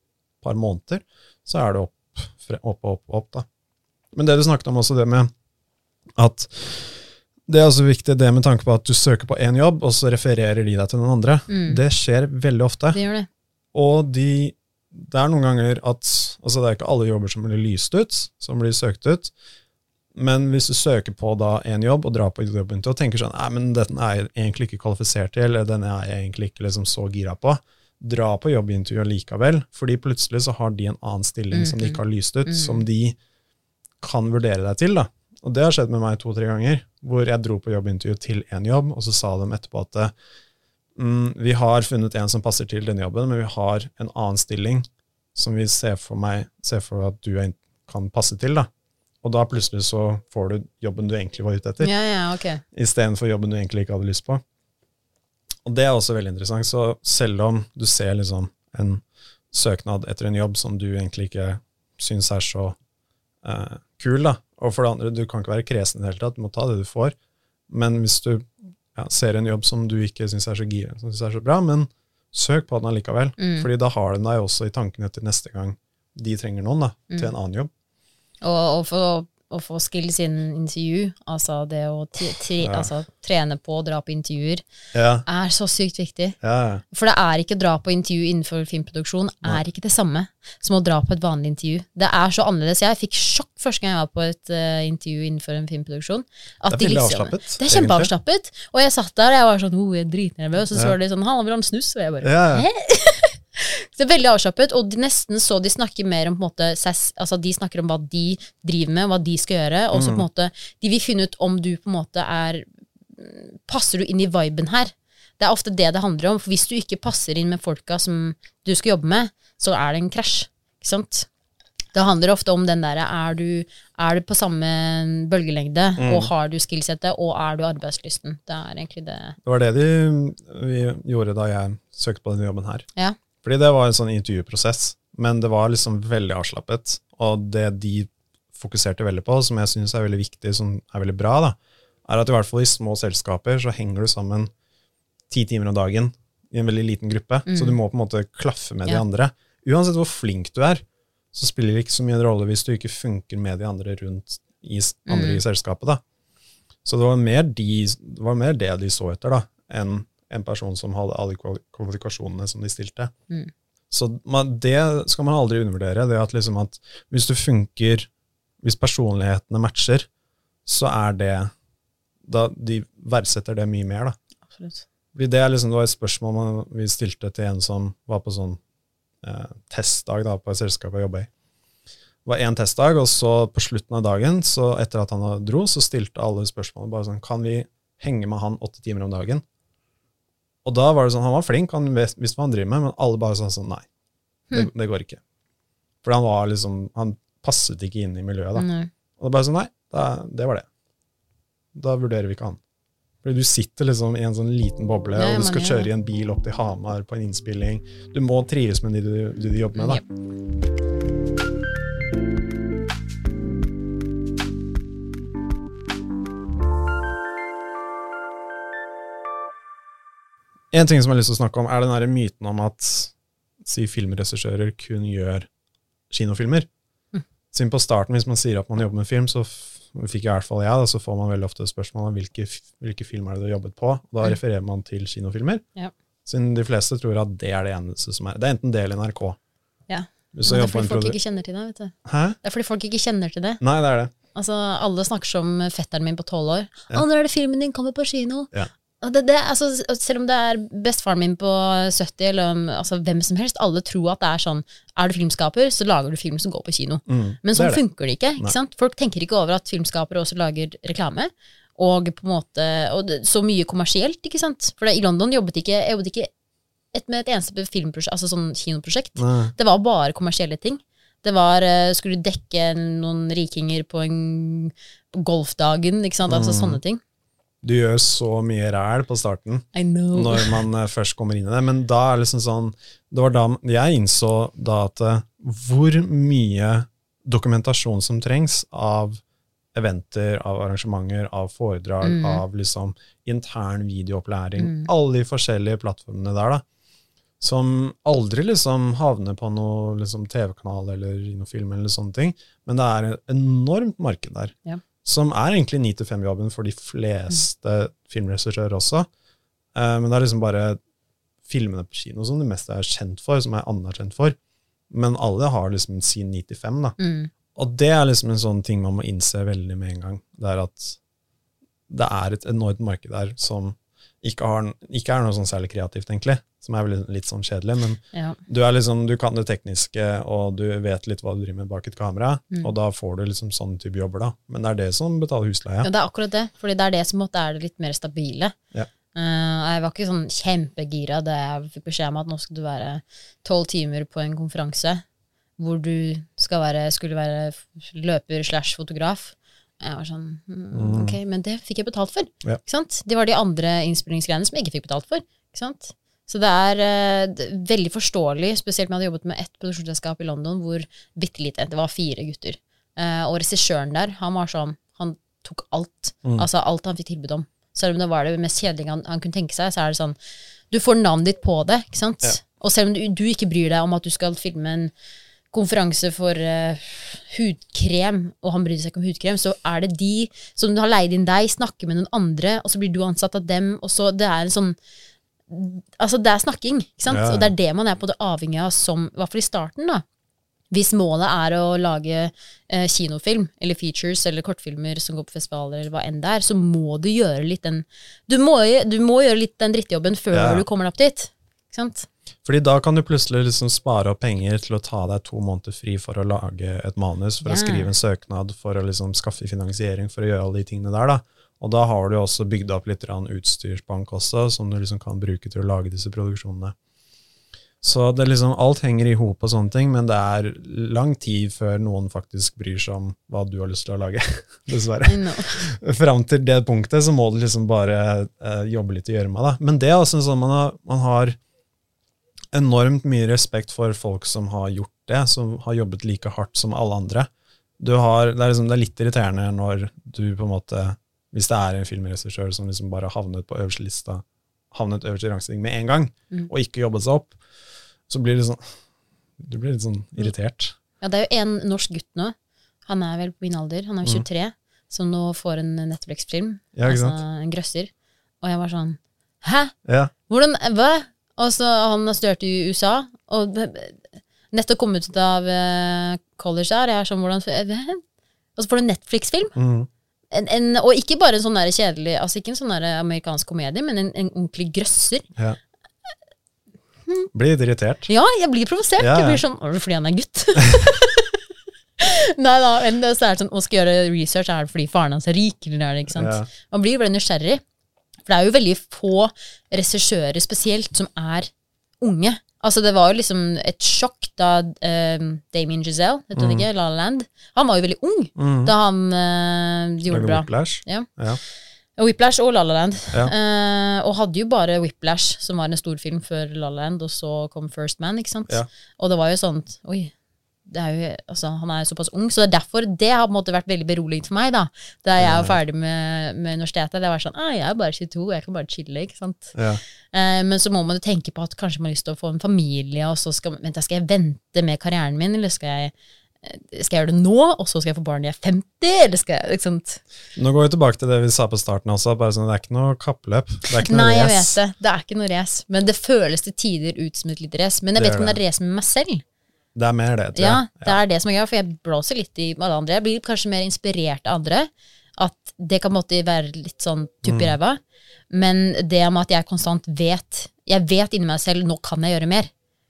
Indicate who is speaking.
Speaker 1: par måneder, så er det opp, opp og opp og opp, da. Men det du snakket om også, det med at det er også viktig det med tanke på at du søker på én jobb, og så refererer de deg til noen andre.
Speaker 2: Mm.
Speaker 1: Det skjer veldig ofte.
Speaker 2: Det det.
Speaker 1: Og de, det er noen ganger at altså Det er ikke alle jobber som blir lyst ut, som blir søkt ut. Men hvis du søker på da en jobb og drar på jobben og tenker sånn Nei, men dette er jeg egentlig ikke kvalifisert til, eller denne er jeg egentlig ikke liksom så gira på. Dra på jobbintervju likevel, fordi plutselig så har de en annen stilling som de ikke har lyst ut,
Speaker 2: Mhm.
Speaker 1: som de kan vurdere deg til. da. Og det har skjedd med meg to-tre ganger, hvor jeg dro på jobbintervju til en jobb, og så sa de etterpå at mm, vi har funnet en som passer til denne jobben, men vi har en annen stilling som vi ser for meg ser for at du kan passe til. da. Og da plutselig så får du jobben du egentlig var ute etter,
Speaker 2: Ja, ja, ok.
Speaker 1: istedenfor jobben du egentlig ikke hadde lyst på. Og det er også veldig interessant. Så selv om du ser liksom en søknad etter en jobb som du egentlig ikke syns er så eh, kul, da, og for det andre, du kan ikke være kresen i det hele tatt, du må ta det du får, men hvis du ja, ser en jobb som du ikke syns er så gira, som du synes er så bra, men søk på den allikevel,
Speaker 2: Mm.
Speaker 1: fordi da har den deg også i tankene til neste gang de trenger noen da, til en annen jobb.
Speaker 2: Og, og, få, og få skills innen intervju, altså det å tre,
Speaker 1: Ja.
Speaker 2: altså, trene på å dra på intervjuer,
Speaker 1: Ja,
Speaker 2: er så sykt viktig.
Speaker 1: ja,
Speaker 2: For det er ikke å dra på intervju innenfor filmproduksjon er ikke det samme som å dra på et vanlig intervju. Det er så annerledes. Jeg fikk sjokk første gang jeg var på et uh, intervju innenfor en filmproduksjon. At
Speaker 1: Det er veldig
Speaker 2: liksom-
Speaker 1: avslappet,
Speaker 2: Det er kjempeavslappet. Og jeg satt der og jeg var sånn, oh, jeg er dritnervøs, og så var det sånn, han vil ha en snus, og jeg bare
Speaker 1: ja.
Speaker 2: Så det veldig avslappet, og nesten så de snakker mer om på en måte, altså de snakker om hva de driver med, hva de skal gjøre, og så på en måte, de vil finne ut om du på en måte er, passer du inn i viben her? Det er ofte det det handler om, for hvis du ikke passer inn med folka som du skal jobbe med, så er det en krasj, ikke sant? Det handler ofte om den derre, er du, er du på samme bølgelengde, og har du skillsettet, og er du arbeidslysten? Det er egentlig det.
Speaker 1: Det var det de, vi gjorde da jeg søkte på denne jobben her.
Speaker 2: Ja.
Speaker 1: Fordi det var en sånn intervjuprosess, men det var liksom veldig avslappet. Og det de fokuserte veldig på, som jeg syns er veldig viktig, som er veldig bra, da, er at i hvert fall i små selskaper så henger du sammen ti timer om dagen i en veldig liten gruppe. Så du må på en måte klaffe med de andre. Uansett hvor flink du er, så spiller det ikke så mye rolle hvis du ikke funker med de andre rundt i andre andre i selskapet. da. Så det var mer, de, det var mer det de så etter, da, enn en person som hadde alle kvali- kvalifikasjonene som de stilte.
Speaker 2: Mm.
Speaker 1: Så man, det skal man aldri undervurdere. det at, liksom at Hvis du funker, hvis personlighetene matcher, så er det da De verdsetter det mye mer. da.
Speaker 2: Absolutt.
Speaker 1: Det er liksom, det var et spørsmål man, vi stilte til en som var på sånn eh, testdag da, på et selskap jeg jobba i. Det var én testdag, og så på slutten av dagen, så etter at han dro, så stilte alle spørsmålet bare sånn Kan vi henge med han åtte timer om dagen? Og da var det sånn, Han var flink, han vis- visste hva han driver med, men alle bare sa sånn Nei, det, det går ikke. For han var liksom Han passet ikke inn i miljøet. da.
Speaker 2: Nei.
Speaker 1: Og det er bare sånn, nei, da, det var det. Da vurderer vi ikke han. Fordi du sitter liksom i en sånn liten boble,
Speaker 2: Ja,
Speaker 1: og du skal kjøre i en bil opp til Hamar på en innspilling. Du må trives med de du, de du jobber med. da.
Speaker 2: Jep.
Speaker 1: En ting som jeg har lyst til å snakke om, er den der myten om at si filmregissører kun gjør kinofilmer.
Speaker 2: Mm.
Speaker 1: Siden på starten, hvis man sier at man jobber med film, så fikk i hvert fall jeg, da, så får man veldig ofte spørsmål om hvilke, hvilke filmer er det du har jobbet på. Da
Speaker 2: Mm.
Speaker 1: refererer man til kinofilmer.
Speaker 2: Ja.
Speaker 1: Siden de fleste tror at det er det eneste som er Det er enten det eller NRK.
Speaker 2: Ja. Det er fordi folk ikke kjenner til det. vet du.
Speaker 1: Hæ?
Speaker 2: Det er fordi folk ikke kjenner til det.
Speaker 1: Nei, det er det.
Speaker 2: Altså, Alle snakker som fetteren min på tolv år.
Speaker 1: Ja.
Speaker 2: 'Å, når er det filmen din kommer på kino?'
Speaker 1: Ja.
Speaker 2: Det, det, altså, selv om det er bestefaren min på 70, eller altså, hvem som helst, alle tror at det er sånn Er du filmskaper, så lager du film som går på kino.
Speaker 1: Mm,
Speaker 2: Men sånn
Speaker 1: det.
Speaker 2: funker det ikke. Ikke sant? Folk tenker ikke over at filmskapere også lager reklame. Og på en måte, og så mye kommersielt, ikke sant. For det, i London jobbet ikke, jeg jobbet ikke et, med et eneste filmprosjekt, altså sånn kinoprosjekt.
Speaker 1: Nei.
Speaker 2: Det var bare kommersielle ting. Det var, eh, Skulle dekke noen rikinger på en golfdagen, ikke sant. Altså
Speaker 1: Mm.
Speaker 2: sånne ting.
Speaker 1: Du gjør så mye ræl på starten. Når man eh, først kommer inn i det. Men da er det liksom sånn Det var da jeg innså da at eh, hvor mye dokumentasjon som trengs av eventer, av arrangementer, av foredrag,
Speaker 2: Mm.
Speaker 1: av liksom intern videoopplæring,
Speaker 2: Mm.
Speaker 1: alle de forskjellige plattformene der, da. Som aldri liksom havner på noe liksom TV-kanal eller i noen film eller sånne ting. Men det er et enormt marked der.
Speaker 2: Ja.
Speaker 1: Som er egentlig 9-5-jobben for de fleste filmregissører også. Eh, men det er liksom bare filmene på kino som det meste er kjent for, som er anerkjent for. Men alle har liksom sin 9-5, da.
Speaker 2: Mm.
Speaker 1: Og det er liksom en sånn ting man må innse veldig med en gang. Det er at det er et enormt marked der som ikke, har, ikke er noe sånn særlig kreativt, egentlig. Som er vel litt sånn kjedelig, men
Speaker 2: Ja.
Speaker 1: du, er liksom, du kan det tekniske, og du vet litt hva du driver med bak et kamera,
Speaker 2: Mm.
Speaker 1: og da får du liksom sånn type jobber, da. Men det er det som betaler husleia.
Speaker 2: ja, det er akkurat det. Fordi det er det som måtte, er det litt mer stabile.
Speaker 1: Ja.
Speaker 2: Uh, jeg var ikke sånn kjempegira da jeg fikk beskjed om at nå skal du være tolv timer på en konferanse hvor du skal være, skulle være løper slash fotograf. Jeg var sånn mm, Ok, men det fikk jeg betalt for.
Speaker 1: Ja.
Speaker 2: Ikke sant? Det var de andre innspillingsgreiene som jeg ikke fikk betalt for. Ikke sant? Så det er eh, veldig forståelig, spesielt med jeg hadde jobbet med ett produksjonsselskap i London hvor bitte lite, det var fire gutter. Eh, og regissøren der, han var sånn, han tok alt.
Speaker 1: Mm.
Speaker 2: Altså alt han fikk tilbud om. Selv om det var det mest kjedelige han, han kunne tenke seg, så er det sånn Du får navnet ditt på det, ikke sant?
Speaker 1: Ja.
Speaker 2: Og selv om du, du ikke bryr deg om at du skal filme en konferanse for uh, hudkrem, og han bryr seg ikke om hudkrem, så er det de som har leid inn deg, snakker med noen andre, og så blir du ansatt av dem, og så Det er en sånn Altså, det er snakking, ikke sant?
Speaker 1: Ja.
Speaker 2: Og det er det man er på det avhengig av som I hvert fall i starten, da. Hvis målet er å lage eh, kinofilm, eller features, eller kortfilmer som går på festivaler, eller hva enn det er, så må du gjøre litt den Du må, du må gjøre litt den drittjobben før
Speaker 1: Ja.
Speaker 2: du kommer deg opp dit. Ikke sant?
Speaker 1: Fordi da kan du plutselig liksom spare opp penger til å ta deg to måneder fri for å lage et manus, for å skrive en søknad, for å liksom skaffe finansiering, for å gjøre alle de tingene der. da. Og da har du også bygd opp litt utstyrsbank også, som du liksom kan bruke til å lage disse produksjonene. Så det liksom, alt henger i hop og sånne ting, men det er lang tid før noen faktisk bryr seg om hva du har lyst til å lage, dessverre.
Speaker 2: No.
Speaker 1: Fram til det punktet så må du liksom bare eh, jobbe litt i gjørma. Men det er også sånn man har, man har enormt mye respekt for folk som har gjort det, som har jobbet like hardt som alle andre. Du har, det, er liksom, det er litt irriterende når du på en måte Hvis det er en filmregissør som liksom bare havnet på øverste lista, havnet øverst i rangstigen med en gang,
Speaker 2: Mm.
Speaker 1: og ikke jobbet seg opp, så blir det sånn Du blir litt sånn irritert.
Speaker 2: Ja, det er jo en norsk gutt nå, han er vel på min alder, han er
Speaker 1: Mm.
Speaker 2: 23, som nå får en Netflix-film,
Speaker 1: Ja, ikke
Speaker 2: altså en grøsser. Og jeg var sånn Hæ?
Speaker 1: Ja,
Speaker 2: Hvordan, hva? Og så han har studert i USA, og nettopp kommet ut av eh, college der, jeg er sånn, hvordan? Og så får du en Netflix-film.
Speaker 1: mm,
Speaker 2: En, en, og ikke bare en sånn der kjedelig, altså ikke en sånn der amerikansk komedie, men en, en ordentlig grøsser.
Speaker 1: ja. Blir litt irritert.
Speaker 2: Ja, jeg blir provosert.
Speaker 1: Ja, ja.
Speaker 2: Jeg blir sånn, er det fordi han er gutt? Nei da, men det- så er det sånn, å skal gjøre research, er det fordi faren hans er rik, eller er det ikke sant?
Speaker 1: Ja.
Speaker 2: Man blir veldig nysgjerrig. For det er jo veldig få regissører spesielt som er unge. Altså Det var jo liksom et sjokk da eh, Damien Giselle, du
Speaker 1: Mm.
Speaker 2: ikke, La La Land Han var jo veldig ung
Speaker 1: Mm.
Speaker 2: da han eh, gjorde det bra.
Speaker 1: Whiplash.
Speaker 2: Ja.
Speaker 1: Ja.
Speaker 2: Whiplash og La La Land.
Speaker 1: Ja.
Speaker 2: Eh, og hadde jo bare Whiplash, som var en stor film før La La Land, og så kom First Man, ikke sant.
Speaker 1: Ja.
Speaker 2: Og det var jo sånn Oi, er jo, altså, han er såpass ung, så det er derfor det har på en måte vært veldig beroligende for meg, da. Da jeg var ferdig med, med universitetet. Det var sånn ah, jeg er bare 22, jeg kan bare chille, ikke sant.
Speaker 1: Ja.
Speaker 2: Eh, men så må man jo tenke på at kanskje man har lyst til å få en familie, og så skal, vent, skal jeg vente med karrieren min, eller skal jeg eh, skal jeg gjøre det nå, og så skal jeg få barn når jeg er 50? Eller skal jeg, ikke sant?
Speaker 1: Nå går vi tilbake til det vi sa på starten også. bare sånn, Det er ikke noe kappløp. Det er ikke noe
Speaker 2: Nei, jeg vet det. Det er ikke noe race. Men det føles til tider ut som et lite race. Men jeg
Speaker 1: Det
Speaker 2: vet ikke om det er race med meg selv.
Speaker 1: Det er mer det, tror
Speaker 2: Ja,
Speaker 1: jeg.
Speaker 2: det er det som er gøy, for jeg blåser litt i alle andre. Jeg blir kanskje mer inspirert av andre. At det kan måtte være litt sånn tupp i
Speaker 1: Mm.
Speaker 2: ræva. Men det med at jeg konstant vet Jeg vet inni meg selv nå kan jeg gjøre mer.